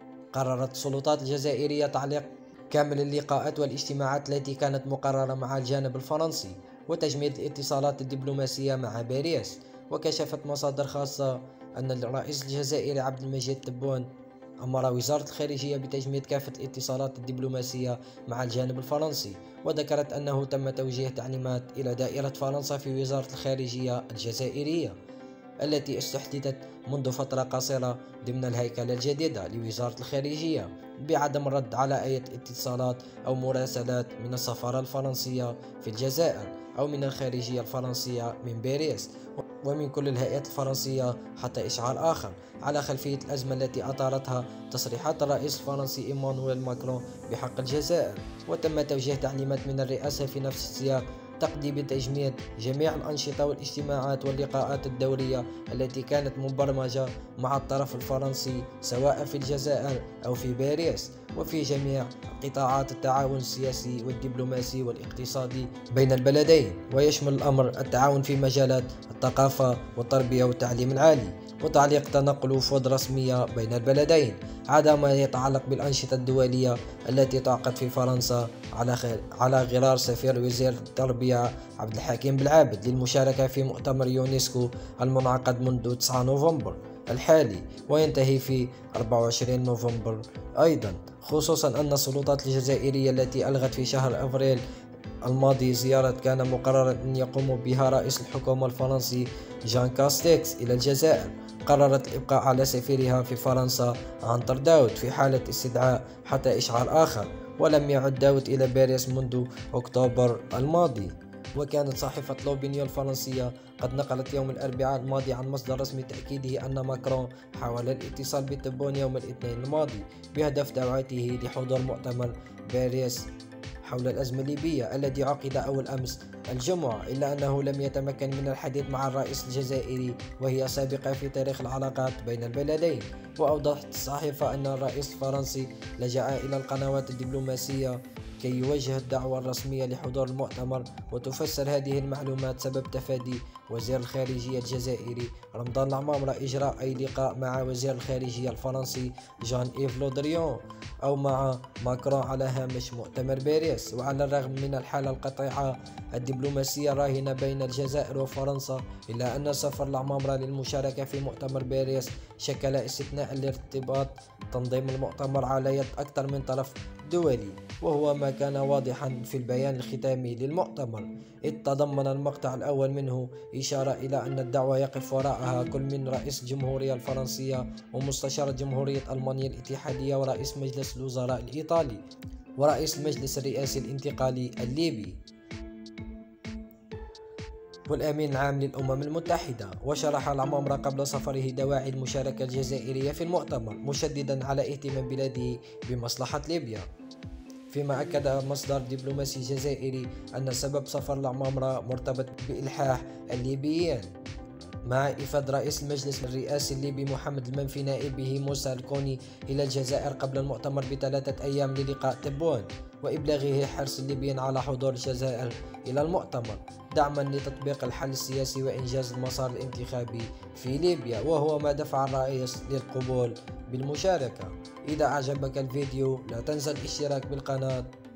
قررت السلطات الجزائرية تعليق كامل اللقاءات والاجتماعات التي كانت مقررة مع الجانب الفرنسي وتجميد الاتصالات الدبلوماسية مع باريس. وكشفت مصادر خاصة أن الرئيس الجزائري عبد المجيد تبون أمر وزارة الخارجية بتجميد كافة الاتصالات الدبلوماسية مع الجانب الفرنسي وذكرت أنه تم توجيه تعليمات إلى دائرة فرنسا في وزارة الخارجية الجزائرية. التي استحدثت منذ فترة قصيرة ضمن الهيكلة الجديدة لوزارة الخارجية بعدم الرد على أي اتصالات أو مراسلات من السفارة الفرنسية في الجزائر أو من الخارجية الفرنسية من باريس ومن كل الهيئات الفرنسية حتى إشعار آخر. على خلفية الأزمة التي أثارتها تصريحات الرئيس الفرنسي إيمانويل ماكرون بحق الجزائر وتم توجيه تعليمات من الرئاسة في نفس السياق تقضي بتجميد جميع الأنشطة والاجتماعات واللقاءات الدورية التي كانت مبرمجة مع الطرف الفرنسي سواء في الجزائر أو في باريس وفي جميع قطاعات التعاون السياسي والدبلوماسي والاقتصادي بين البلدين. ويشمل الأمر التعاون في مجالات الثقافة والتربية والتعليم العالي وتعليق تنقل وفود رسمية بين البلدين عدا ما يتعلق بالأنشطة الدولية التي تعقد في فرنسا على غرار سفير وزير التربية عبد الحكيم بالعابد للمشاركة في مؤتمر يونسكو المنعقد منذ 9 نوفمبر الحالي وينتهي في 24 نوفمبر أيضا خصوصا أن السلطات الجزائرية التي ألغت في شهر أبريل الماضي زيارة كان مقررا أن يقوم بها رئيس الحكومة الفرنسي جان كاستيكس إلى الجزائر. قررت الإبقاء على سفيرها في فرنسا عنتر داود في حالة استدعاء حتى إشعار آخر ولم يعد داود إلى باريس منذ أكتوبر الماضي. وكانت صحيفة لوبينيو الفرنسية قد نقلت يوم الأربعاء الماضي عن مصدر رسمي تأكيده أن ماكرون حاول الاتصال بتبون يوم الاثنين الماضي بهدف دعوته لحضور مؤتمر باريس حول الأزمة الليبية الذي عقد أول أمس الجمعة إلا أنه لم يتمكن من الحديث مع الرئيس الجزائري وهي سابقة في تاريخ العلاقات بين البلدين. وأوضحت الصحيفة أن الرئيس الفرنسي لجأ إلى القنوات الدبلوماسية كي يوجه الدعوة الرسمية لحضور المؤتمر وتفسر هذه المعلومات سبب تفادي وزير الخارجية الجزائري رمضان العمامرة إجراء أي لقاء مع وزير الخارجية الفرنسي جان إيف لودريون أو مع ماكرون على هامش مؤتمر باريس. وعلى الرغم من الحالة القطيعة الدبلوماسية الراهنة بين الجزائر وفرنسا إلا أن سفر العمامرة للمشاركة في مؤتمر باريس شكل استثناء لارتباط تنظيم المؤتمر على يد أكثر من طرف دولي وهو ما كان واضحا في البيان الختامي للمؤتمر. إذ تضمن المقطع الأول منه إشارة إلى أن الدعوة يقف وراءها. كل من رئيس الجمهورية الفرنسية ومستشار جمهورية ألمانيا الاتحادية ورئيس مجلس الوزراء الإيطالي ورئيس المجلس الرئاسي الانتقالي الليبي. والأمين العام للأمم المتحدة. وشرح العمامرة قبل سفره دواعي المشاركة الجزائرية في المؤتمر مشددا على اهتمام بلاده بمصلحة ليبيا. فيما أكد مصدر دبلوماسي جزائري أن سبب سفر العمامرة مرتبط بإلحاح الليبيين. مع إفاد رئيس المجلس الرئاسي الليبي محمد المنفي نائبه موسى الكوني إلى الجزائر قبل المؤتمر بثلاثة أيام للقاء تبون وإبلاغه حرص الليبيين على حضور الجزائر إلى المؤتمر دعما لتطبيق الحل السياسي وإنجاز المسار الانتخابي في ليبيا وهو ما دفع الرئيس للقبول بالمشاركة. إذا أعجبك الفيديو لا تنسى الاشتراك بالقناة.